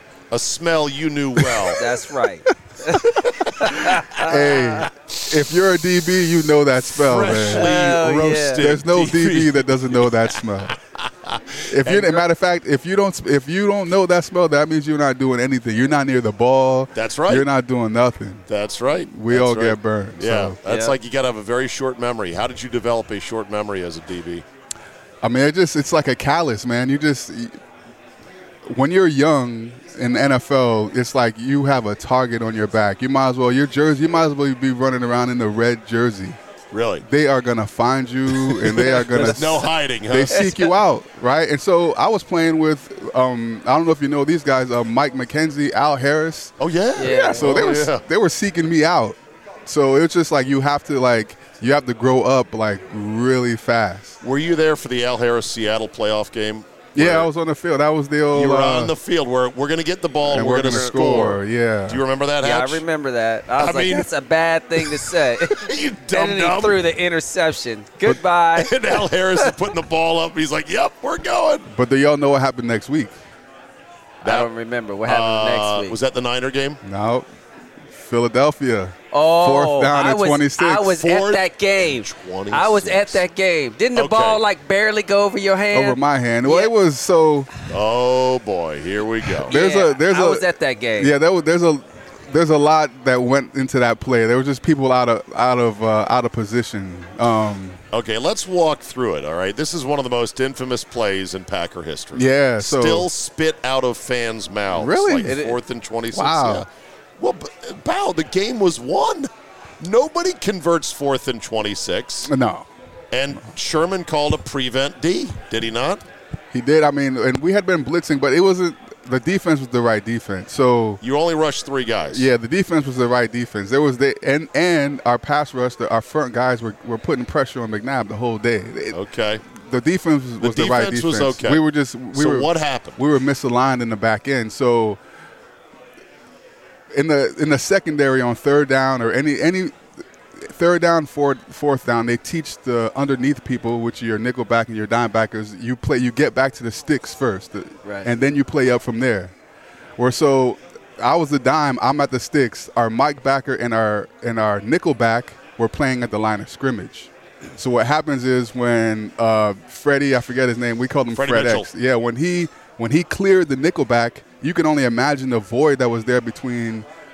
A smell you knew well. That's right. hey, if you're a DB, you know that smell, freshly man. Hell yeah. roasted. There's no DB. DB that doesn't know that smell. If you, matter of fact, if you don't, if you don't know that smell, that means you're not doing anything. You're not near the ball. That's right. You're not doing nothing. That's right. We That's all right. get burned. Yeah, So, that's Yeah. like you got to have a very short memory. How did you develop a short memory as a DB? I mean, it just it's like a callus, man. You just when you're young in the NFL, it's like you have a target on your back. You might as well your jersey. You might as well be running around in the red jersey. Really? They are gonna find you, and they are gonna There's no hiding, huh? they seek you out, right? And so I was playing with, um, I don't know if you know these guys, uh, Mike McKenzie, Al Harris. oh yeah. Yeah. Yeah, so they Oh, were yeah. they were seeking me out. So it was just like you have to like you have to grow up like really fast. Were you there for the Al Harris Seattle playoff game? Where Yeah, I was on the field. That was the old. You were uh, on the field where we're going to get the ball and and we're, going to gonna score. Yeah. Do you remember that? Yeah, Hatch? I remember that. I was I like, mean- that's a bad thing to say. you and dumb then dumb. he threw the interception. Goodbye. and Al Harris is putting the ball up. He's like, "Yep, we're going." but do y'all know what happened next week? I don't remember what happened Uh, next week. Was that the Niner game? No, Philadelphia. oh, fourth down I at was, 26. I was Fourth at that game. and I was at 26. that game. Didn't the Okay. ball like barely go over your hand? over my hand. Well, Yeah. it was so. Oh boy, here we go. There's Yeah, a there's I a was at that game. Yeah, there was, there's a there's a lot that went into that play. There were just people out of out of uh, out of position. Um, Okay, let's walk through it. All right, this is one of the most infamous plays in Packer history. Yeah, so- still spit out of fans' mouths. Really? like It- fourth and twenty-six. Wow. Yeah. Well, b- Bow, the game was won. Nobody converts fourth and twenty-six, no, and Sherman called a prevent D. Did he not? he did. I mean, and we had been blitzing, but it wasn't the defense was the right defense. So You only rushed three guys. yeah, the defense was the right defense. There was the and and our pass rush, the, our front guys were, were putting pressure on McNabb the whole day. It- Okay. The defense was the, right defense defense. was okay. We were just we so were what happened? we were misaligned in the back end. So in the in the secondary on third down or any any third down, fourth fourth down, they teach the underneath people, which are your nickel back and your dime backers, you play you get back to the sticks first. Right. And then you play up from there. Where so I was the dime, I'm at the sticks, our Mike backer and our and our nickel back were playing at the line of scrimmage. So what happens is when uh, Freddie, I forget his name, we called him Freddie Fred Mitchell. X. Yeah, when he when he cleared the nickelback, you can only imagine the void that was there between